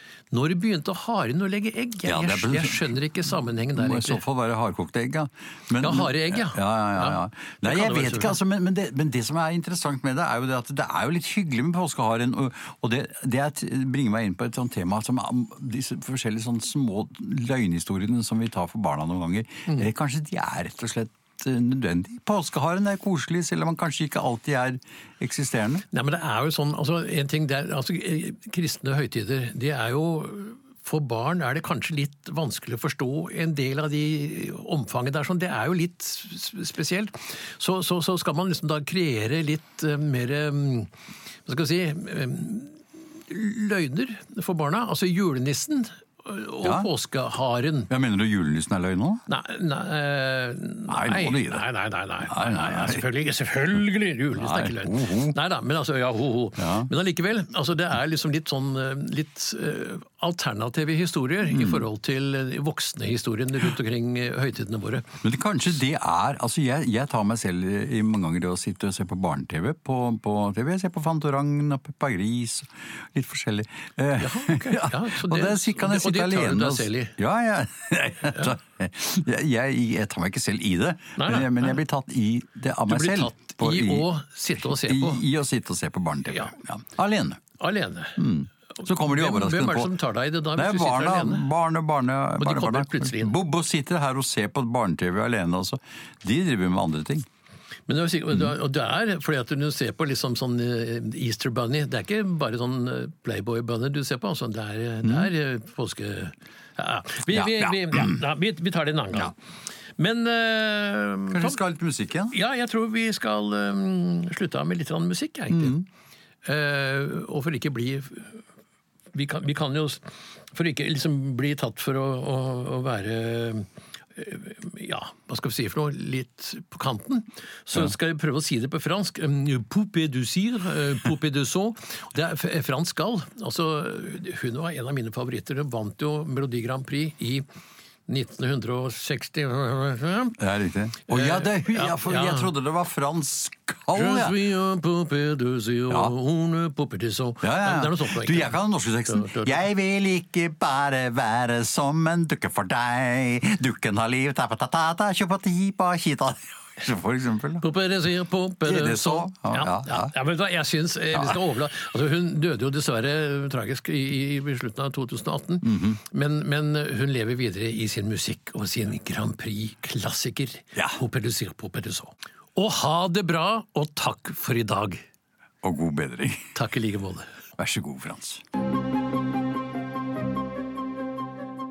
når begynte haren å legge egg? Jeg, Ja, det er jeg, vel- jeg skjønner ikke sammenhengen Det der, må i så egentlig. fall være hardkokte egg, ja. Men- Ja, harde egg, ja. Ja, ja, ja, ja. Ja, det Nei, kan det være jeg vet ikke, selvfølgelig. altså, men, men, det, men det som er interessant med det, er jo det at det er jo litt hyggelig med påskeharen. Og, og det, det er t- bringer meg inn på et sånt tema som er- disse forskjellige sånne små løgnhistoriene som vi tar for barna noen ganger. Mm. Eh, Kanskje de er rett og slett eh, nødvendig. Påskeharen er koselig, selv om han kanskje ikke alltid er eksisterende. Nei, men det er jo sånn, altså, en ting der, altså, eh, Kristne høytider, de er jo for barn er det kanskje litt vanskelig å forstå en del av de omfanget der. Sånn. Det er jo litt s- spesielt. Så, så, så skal man liksom da kreere litt eh, mer eh, Hva skal vi si eh, Løgner for barna. Altså julenissen eh, og Ja. påskeharen. Ja, Mener du julenissen er løgn nå? Nei nei, eh, Nei, nå må du gi deg. Nei, nei, nei. nei. Nei, nei, nei. Selvfølgelig. ikke, selvfølgelig, Julenissen er ikke Nei, løgn. ho, ho. Nei da, men altså, ja, ho, ho. Ja. Men allikevel. Altså, det er liksom litt sånn eh, litt eh, alternative historier Mm. i forhold til eh, voksne historien rundt omkring eh, høytidene våre. Men det, kanskje det er altså jeg, jeg tar meg selv i mange ganger det å sitte og se på barne-TV på, på TV. Jeg ser på Fantoragn og Peppa Gris, litt forskjellig. Eh, Ja, så og det- det sier- kan jeg og det sitte tar du alene deg og s- selv i? Ja, ja. Jeg, jeg, jeg tar meg ikke selv i det, Nei, men, nei, jeg, men nei. jeg blir tatt i det av Du meg blir selv. tatt i å sitte og se i- på. I, å sitte og se på barne-TV. Ja. Ja. Alene. Alene. Så kommer de Hvem- hvem overraskende på. er det som tar deg i det da, Det hvis er du sitter barna, alene? barne, barne, de barne, kommer barne. plutselig inn. Bobo sitter her og ser på barne-TV alene også. De driver med andre ting. Men det er, sikkert- Mm. og det er fordi at du ser på liksom sånn eh, Easter bunny. Det er ikke bare sånn eh, Playboy bunny du ser på. Altså. Det er, det er eh, påske... Ja. Vi, Mm. Ja, vi, ja. vi, ja, ja, vi, vi tar det en annen gang. Men eh, Kanskje Tom, vi skal ha litt musikk igjen? ja, jeg tror vi skal eh, slutte av med litt grann musikk, egentlig. Eh, og for ikke bli vi kan, vi kan jo s- For ikke liksom bli tatt for å, å, å være eh, ja, hva skal vi si for noe, litt på kanten. Så skal jeg prøve å si det på fransk. Eh, Poupée du cire, eh, poupée de son. Det er f- eh, fransk gall. Altså, hun var en av mine favoritter. Hun vant jo Melodi Grand Prix i 1960. Det er riktig. Å ja, det er hun! Ja, Ja, for ja. jeg trodde det var fransk kall, Je jeg. suis un poupée de cire, Ja. une poupée de son. Ja, ja, Det er ja. noe sånt. Du, jeg kan den norske teksten. Ja, ja, ja. Jeg vil ikke bare være som en dukke for deg. Dukken har liv, ta-pa-ta-ta-ta, tjopatipa, kita. For eksempel. da. Poppe det sier, poppe Er det det så? Ja, Ja, ja, ja, ja. ja. men vet du hva, jeg syns eh, vi skal overla... Altså, hun døde jo dessverre eh, tragisk i, i i slutten av 2018, Mhm. men, men eh, hun lever videre i sin musikk og sin Grand Prix-klassiker. Ja. Poppe det sier, poppe det så. Og ha det bra, og takk for i dag. Og god bedring. Takk i like måte. Vær så god, Frans.